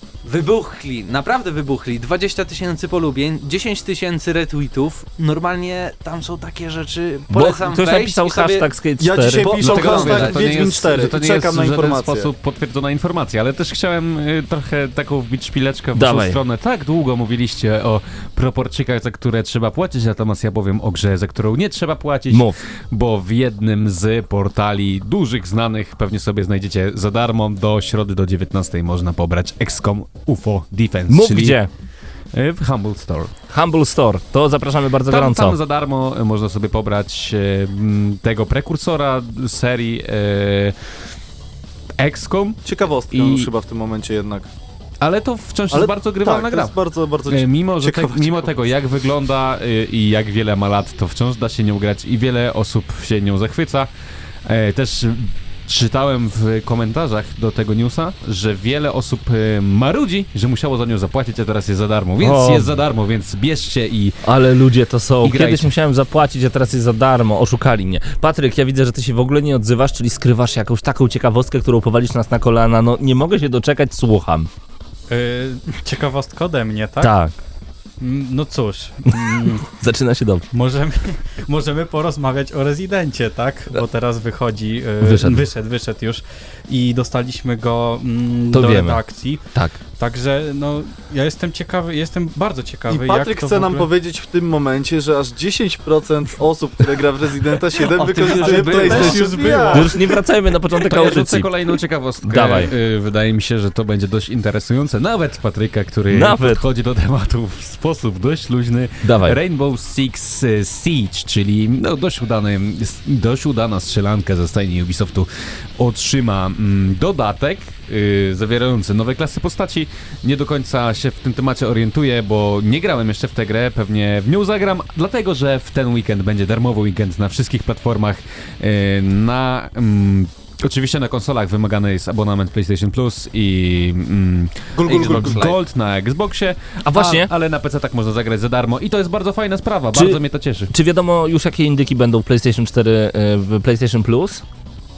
Wybuchli, naprawdę wybuchli. 20 tysięcy polubień, 10 tysięcy retweetów. Normalnie tam są takie rzeczy. Bo Polecam ktoś wejść napisał i sobie... hashtag Skate 4. Ja dzisiaj Bo- piszę dlatego hashtag mówię, że to nie Wiedźmin jest, 4 że to i nie czekam jest na w żaden informację. sposób potwierdzona informacja, ale też chciałem y, trochę taką wbić szpileczkę w waszą Dawaj. stronę. Tak długo mówiliście o proporczykach, za które trzeba płacić, natomiast ja powiem o grze, za którą nie trzeba płacić, Mów. bo w jednym z portali dużych, znanych, pewnie sobie znajdziecie za darmo, do środy do 19 można pobrać XCOM UFO Defense, Mów czyli gdzie. y, w Humble Store. Humble Store. To zapraszamy bardzo Tam, gorąco. tam za darmo e, można sobie pobrać e, tego prekursora serii e, XCOM, Ciekawostka I- już chyba w tym momencie jednak. ale to wciąż Ale jest bardzo grywalna tak, to gra. jest bardzo, bardzo E, Mimo, że te, ciekawa mimo tego, jak wygląda y, i jak wiele ma lat, to wciąż da się nią grać i wiele osób się nią zachwyca. E, też Czytałem w komentarzach do tego newsa, że wiele osób e, marudzi, że musiało za nią zapłacić, a teraz jest za darmo. Więc O. jest za darmo, więc bierzcie i Ale ludzie to są. I grajcie. Kiedyś musiałem zapłacić, a teraz jest za darmo. Oszukali mnie. Patryk, ja widzę, że ty się w ogóle nie odzywasz, czyli skrywasz jakąś taką ciekawostkę, którą powalisz nas na kolana. No nie mogę się doczekać, słucham. Yy, ciekawostka ode mnie, tak? Tak. Mm, No cóż, mm, Zaczyna się dobrze. możemy, możemy porozmawiać o rezydencie, tak? Bo teraz wychodzi. yy, Wyszedł. wyszedł, wyszedł już i dostaliśmy go mm, do wiemy. redakcji. Tak. Także no, ja jestem ciekawy, jestem bardzo ciekawy. I jak Patryk to chce w nam ogóle... powiedzieć w tym momencie, że aż 10% osób, które gra w Residenta 7 O tym wykorzystuje. PlayStation Już było. Już nie wracajmy na początek To ja audycji. kolejną ciekawostkę. Dawaj. Y, Wydaje mi się, że to będzie dość interesujące. Nawet Patryka, który Nawet. podchodzi do tematu w sposób dość luźny. Dawaj. Rainbow Six y, Siege, czyli no, dość, udany, dość udana strzelanka ze stajni Ubisoftu, otrzyma mm, dodatek y, zawierający nowe klasy postaci. Nie do końca się w tym temacie orientuję, bo nie grałem jeszcze w tę grę, pewnie w nią zagram, dlatego że w ten weekend będzie darmowy weekend na wszystkich platformach. y, na mm, Oczywiście na konsolach wymagany jest abonament PlayStation Plus i mm, Gul, gul, gul, Xbox gul. Gold na Xboxie. A właśnie, A, ale na PC tak można zagrać za darmo i to jest bardzo fajna sprawa, Czy- bardzo mnie to cieszy. czy wiadomo już jakie indyki będą w PlayStation 4, y, w PlayStation Plus?